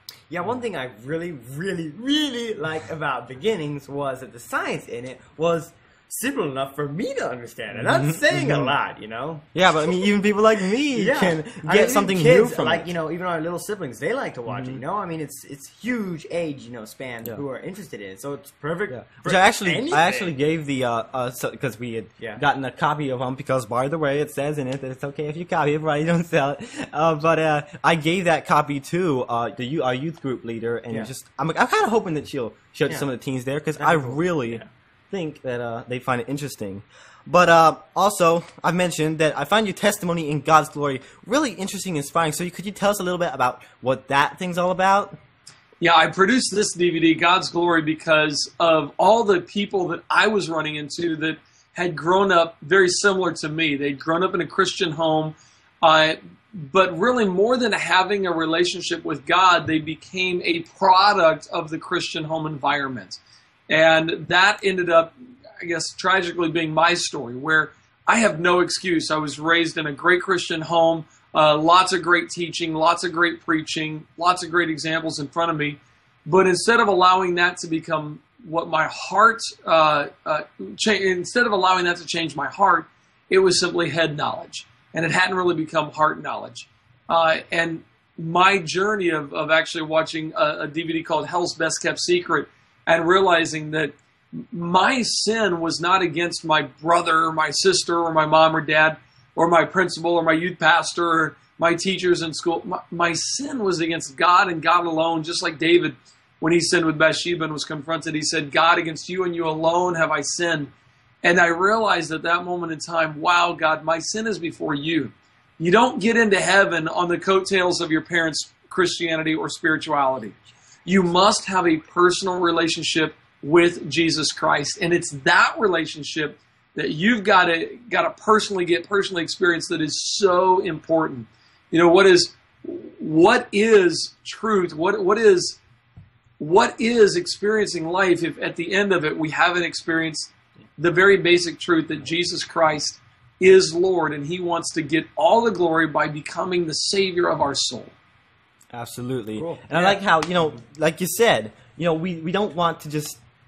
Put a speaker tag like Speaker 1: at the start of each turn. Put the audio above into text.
Speaker 1: Yeah, one thing I really, really, really like about beginnings was that the science in it was simple enough for me to understand. And that's saying a lot, you know.
Speaker 2: Yeah, but I mean, even people like me
Speaker 1: Yeah,
Speaker 2: can
Speaker 1: I
Speaker 2: get
Speaker 1: mean, even
Speaker 2: something new
Speaker 1: kids,
Speaker 2: from
Speaker 1: like
Speaker 2: it.
Speaker 1: you know, even our little siblings, they like to watch it. You know, I mean, it's it's huge age, you know, span
Speaker 2: Yeah.
Speaker 1: who are interested in it. So it's perfect.
Speaker 2: Yeah. Which I actually,
Speaker 1: anything.
Speaker 2: I actually gave the uh, uh, because we had
Speaker 1: Yeah.
Speaker 2: gotten a copy of them. Because by the way, it says in it that it's okay if you copy it, but you don't sell it. Uh, but uh, I gave that copy to uh, the you- our youth group leader, and just I'm, I'm kind of hoping that she'll show it to
Speaker 1: Yeah.
Speaker 2: some of the teens there because I
Speaker 1: cool.
Speaker 2: really. Think that uh, they find it interesting. But uh, also, I've mentioned that I find your testimony in God's glory really interesting, and inspiring. So, could you tell us a little bit about what that thing's all about?
Speaker 3: Yeah, I produced this DVD, God's Glory, because of all the people that I was running into that had grown up very similar to me. They'd grown up in a Christian home, uh, but really more than having a relationship with God, they became a product of the Christian home environment. And that ended up, I guess, tragically being my story, where I have no excuse. I was raised in a great Christian home, uh, lots of great teaching, lots of great preaching, lots of great examples in front of me. But instead of allowing that to become what my heart, uh, uh, cha- instead of allowing that to change my heart, it was simply head knowledge. And it hadn't really become heart knowledge. Uh, and my journey of, of actually watching a, a DVD called Hell's Best Kept Secret and realizing that my sin was not against my brother or my sister or my mom or dad or my principal or my youth pastor or my teachers in school. My, my sin was against God and God alone, just like David when he sinned with Bathsheba and was confronted. He said, God, against you and you alone have I sinned. And I realized at that moment in time, wow, God, my sin is before you. You don't get into heaven on the coattails of your parents' Christianity or spirituality. You must have a personal relationship with Jesus Christ. And it's that relationship that you've got to got to personally get personally experience that is so important. You know, what is what is truth? What what is what is experiencing life if at the end of it we haven't experienced the very basic truth that Jesus Christ is Lord and he wants to get all the glory by becoming the savior of our soul.
Speaker 2: Absolutely.
Speaker 1: Cool.
Speaker 2: And I like how, you know, like you said, you know, we, we don't want to just